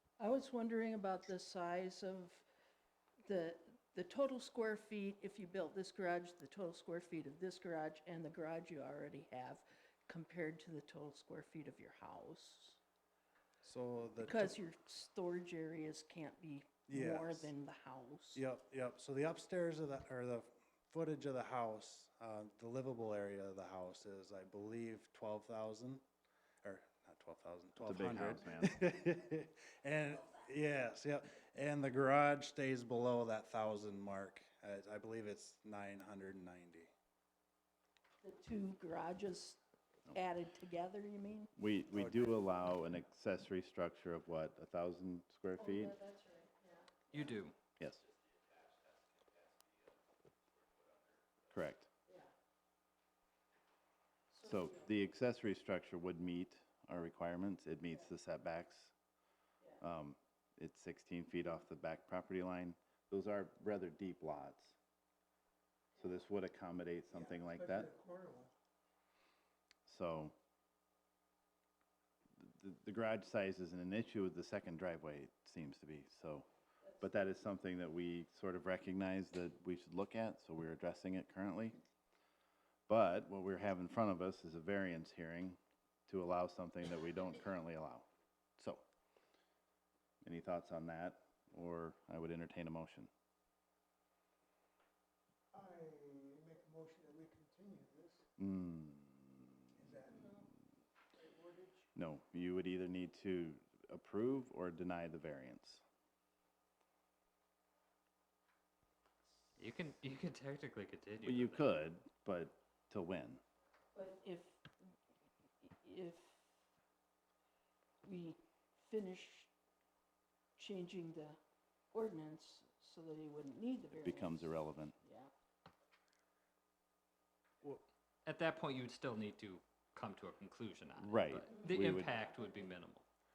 I was wondering about the size of the, the total square feet, if you built this garage, the total square feet of this garage and the garage you already have compared to the total square feet of your house. So the. to- Because your storage areas can't be more Yes. than the house. Yep, yep. So the upstairs of the, or the footage of the house, uh, the livable area of the house is, I believe, twelve thousand, or not twelve thousand, It's a twelve big hundred. house, man. and yes, yep. And the garage stays below that thousand mark. I, I believe it's nine hundred and ninety. The two garages Oh. added together, you mean? We, we do allow an accessory structure of what, a thousand square feet? You do. Yes. Correct. So the accessory structure would meet our requirements. It meets the setbacks. Um, It's 16 feet off the back property line. Those are rather deep lots. So this would accommodate something like that. Especially the corner one. So the, the garage size isn't an issue, the second driveway seems to be, so. But that is something that we sort of recognize that we should look at, so we're addressing it currently. But what we have in front of us is a variance hearing to allow something that we don't currently allow. So, any thoughts on that, or I would entertain a motion? I make a motion that we continue this. Hmm, Is that right wordage? no, you would either need to approve or deny the variance. You can, you can technically continue. Well, you with it. could, but to win. But if, if we finish changing the ordinance so that he wouldn't need the variance. becomes irrelevant. Yeah. At that point, you would still need to come to a conclusion on it. Right. but The We would- impact would be minimal.